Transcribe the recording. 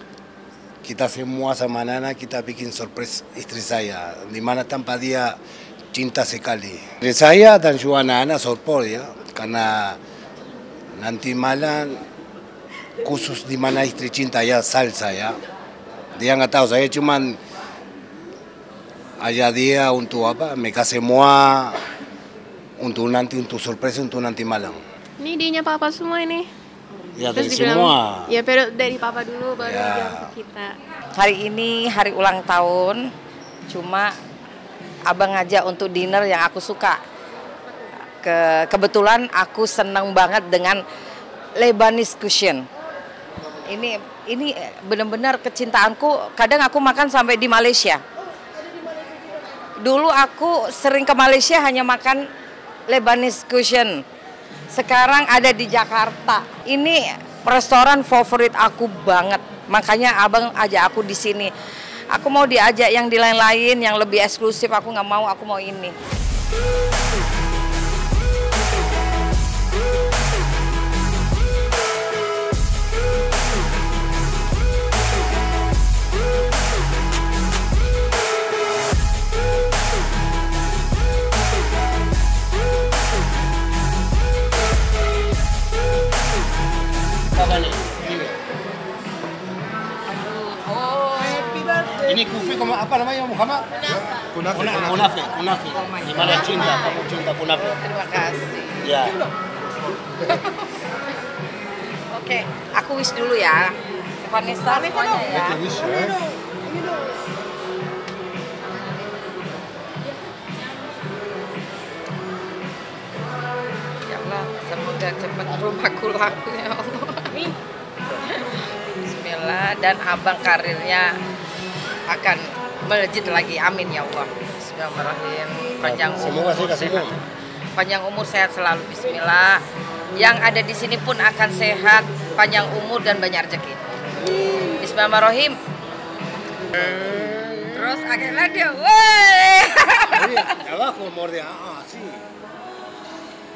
kita semua anak kita bikin surprise istri saya di mana tanpa dia cinta sekali. Istri saya dan juga anak-anak ya karena nanti malam khusus di mana istri cinta ya salsa ya. Dia nggak tahu saya cuman aja dia untuk apa mereka semua untuk nanti untuk surprise untuk nanti malam. Ini idenya papa semua ini. Ya dari Terus dibilang, semua. Ya, pero dari papa dulu baru Ya. ke kita. Hari ini hari ulang tahun, cuma abang ngajak untuk dinner yang aku suka. Ke, kebetulan aku senang banget dengan Lebanese cuisine. Ini ini benar-benar kecintaanku. Kadang aku makan sampai di Malaysia. Dulu aku sering ke Malaysia hanya makan Lebanese cuisine. Sekarang ada di Jakarta. Ini restoran favorit aku banget. Makanya abang ajak aku di sini. Aku mau diajak yang di lain-lain, yang lebih eksklusif. Aku nggak mau, aku mau ini. Ini kufi como apa namanya Muhammad? Kunafe. Kunafe, kunafe. Gimana cinta? Kamu cinta kunafe? Terima kasih. Ya. Oke, aku wish dulu ya. Vanessa semuanya ya. Ya Allah, semoga cepat rumahku laku ya Allah. Bismillah dan abang karirnya akan melejit lagi. Amin ya Allah. Bismillahirrahmanirrahim. Panjang umur, sehat. Panjang umur sehat selalu. Bismillah. Yang ada di sini pun akan sehat, panjang umur dan banyak rezeki. Bismillahirrahmanirrahim. Terus akhirnya dia, woi. Abajo morde. Ah, sí.